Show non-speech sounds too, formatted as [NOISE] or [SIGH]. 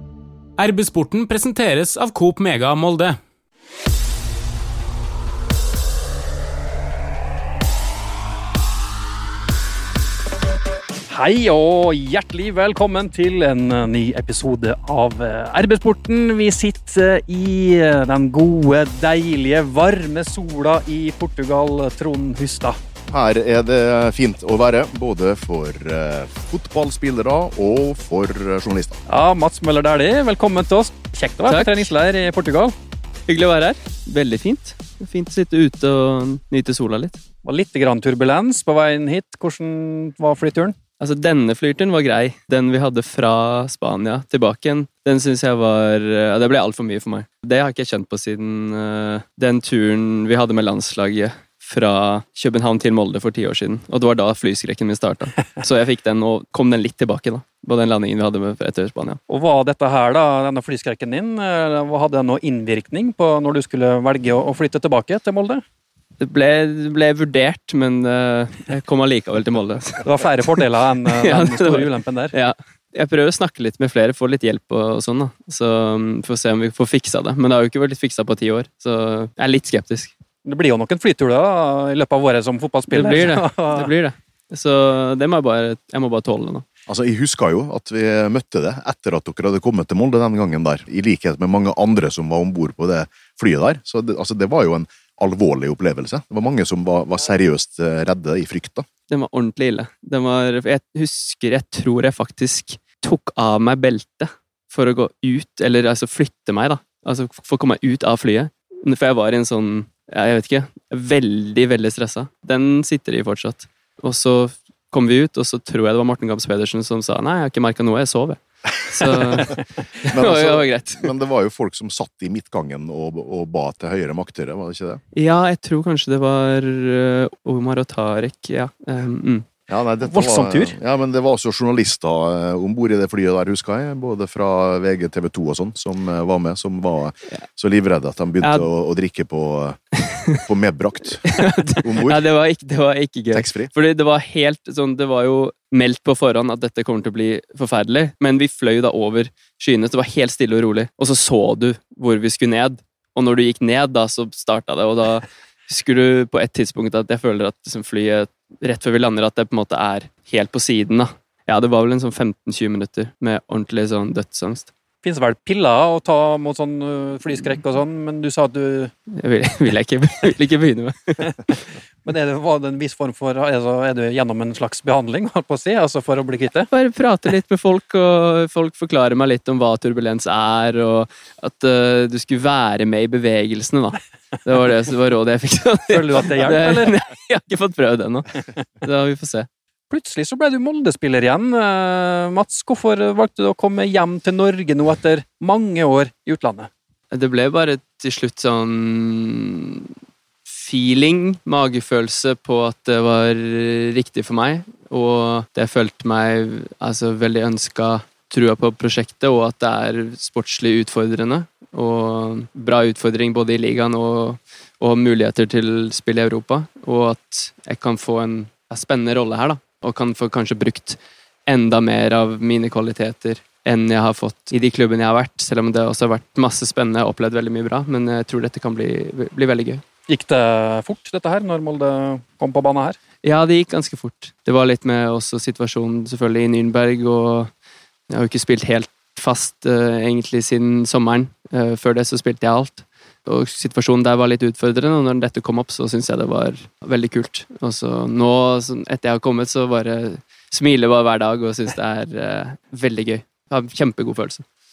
RB-sporten presenteres av Coop Mega Molde. Hei og hjertelig velkommen til en eh, ny episode av eh, RB-sporten. Vi sitter i eh, den gode, deilige, varme sola i Portugal. Trond Hustad. Her er det fint å være, både for eh, fotballspillere og for eh, journalister. Ja, Mats Møller Dæhlie, velkommen til oss. Kjekt å være Takk. på treningsleir i Portugal. Hyggelig å være her. Veldig fint. Fint å sitte ute og nyte sola litt. Var litt grann turbulens på veien hit. Hvordan var flyturen? Altså, denne flyturen var grei. Den vi hadde fra Spania tilbake igjen, den syns jeg var ja, Det ble altfor mye for meg. Det har jeg ikke kjent på siden uh, den turen vi hadde med landslaget fra København til Molde for ti år siden. Og det var da flyskrekken min starta. [LAUGHS] Så jeg fikk den, og kom den litt tilbake, da. På den landingen vi hadde med etter Spania. Og Var dette her, da, denne flyskrekken din, eh, hadde det noe innvirkning på når du skulle velge å flytte tilbake til Molde? Det ble, det ble vurdert, men eh, jeg kom allikevel til Molde. Det var flere fordeler enn [LAUGHS] eh, Ja, den store ulempen der. Ja. Jeg prøver å snakke litt med flere, få litt hjelp og, og sånn, da. Så um, får se om vi får fiksa det. Men det har jo ikke vært fiksa på ti år, så jeg er litt skeptisk. Det blir jo noen flyturer da, i løpet av året som fotballspiller. Det blir det. Det blir det. Så det må jeg bare, jeg må bare tåle nå. Altså, Jeg husker jo at vi møtte det etter at dere hadde kommet til Molde den gangen der, i likhet med mange andre som var om bord på det flyet der. Så det, altså, det var jo en alvorlig opplevelse. Det var mange som var, var seriøst eh, redde i frykt. da. Den var ordentlig ille. Den var, jeg husker, jeg tror jeg faktisk tok av meg beltet for å gå ut, eller altså flytte meg, da. Altså for å komme meg ut av flyet. For jeg var i en sånn, jeg vet ikke, veldig, veldig stressa. Den sitter i fortsatt. Og så kom vi ut, og så tror jeg det var Morten Gams Pedersen som sa nei, jeg har ikke merka noe, jeg sov, jeg. Så [LAUGHS] [LAUGHS] det var, altså, det var greit. men det var jo folk som satt i midtgangen og, og ba til høyere makter, var det ikke det? Ja, jeg tror kanskje det var uh, Omar og Tarek, ja. Um, mm. Ja, nei, Voldsom var- tur. Ja, men det var også journalister eh, om bord i det flyet der, husker jeg. Både fra VG, TV 2 og sånn, som eh, var med. Som var så livredde at de begynte Ja. å, å drikke på, eh, på medbrakt [LAUGHS] om bord. Ja, det var ikke, det var ikke gøy. Taxfree. Fordi det var helt sånn Det var jo meldt på forhånd at dette kommer til å bli forferdelig, men vi fløy da over skyene, så det var helt stille og rolig. Og så så du hvor vi skulle ned, og når du gikk ned, da, så starta det, og da husker du på et tidspunkt at jeg føler at liksom, flyet rett før vi lander, at det på en måte er helt på siden, da. Ja, det var vel en sånn 15-20 minutter med ordentlig sånn dødsangst. Fins vel piller å ta mot sånn øh, flyskrekk og sånn, men du sa at du Det vil, vil, jeg ikke, vil ikke begynne med. [LAUGHS] Men er det, var det en viss form for altså, Er du gjennom en slags behandling, holdt på å si, altså for å bli kvitt det? bare prate litt med folk, og folk forklarer meg litt om hva turbulens er, og at uh, du skulle være med i bevegelsene, da. Det var, det, det var rådet jeg fikk. Føler du at det hjelper, [LAUGHS] eller? [LAUGHS] Jeg har ikke fått prøvd det ennå. Vi får se. Plutselig så ble du Molde-spiller igjen. Eh, Mats, hvorfor valgte du å komme hjem til Norge nå etter mange år i utlandet? Det ble bare til slutt sånn feeling, magefølelse på at det var riktig for meg, og det følte meg altså, veldig ønska trua på prosjektet, og at det er sportslig utfordrende. Og bra utfordring både i ligaen og, og muligheter til spill i Europa. Og at jeg kan få en en spennende rolle her, da. Og kan få kanskje brukt enda mer av mine kvaliteter enn jeg har fått i de klubbene jeg har vært. Selv om det også har vært masse spennende, har opplevd veldig mye bra. Men jeg tror dette kan bli, bli veldig gøy. Gikk det fort, dette her, når Molde kom på banen her? Ja, det gikk ganske fort. Det var litt med også situasjonen selvfølgelig i Nürnberg, og jeg har jo ikke spilt helt fast uh, egentlig siden sommeren. Uh, før det så spilte jeg alt. Og situasjonen der var litt utfordrende, og når dette kom opp, så syns jeg det var veldig kult. Og så nå, etter jeg har kommet, så bare smiler bare hver dag og syns det er eh, veldig gøy. Jeg har en kjempegod følelse.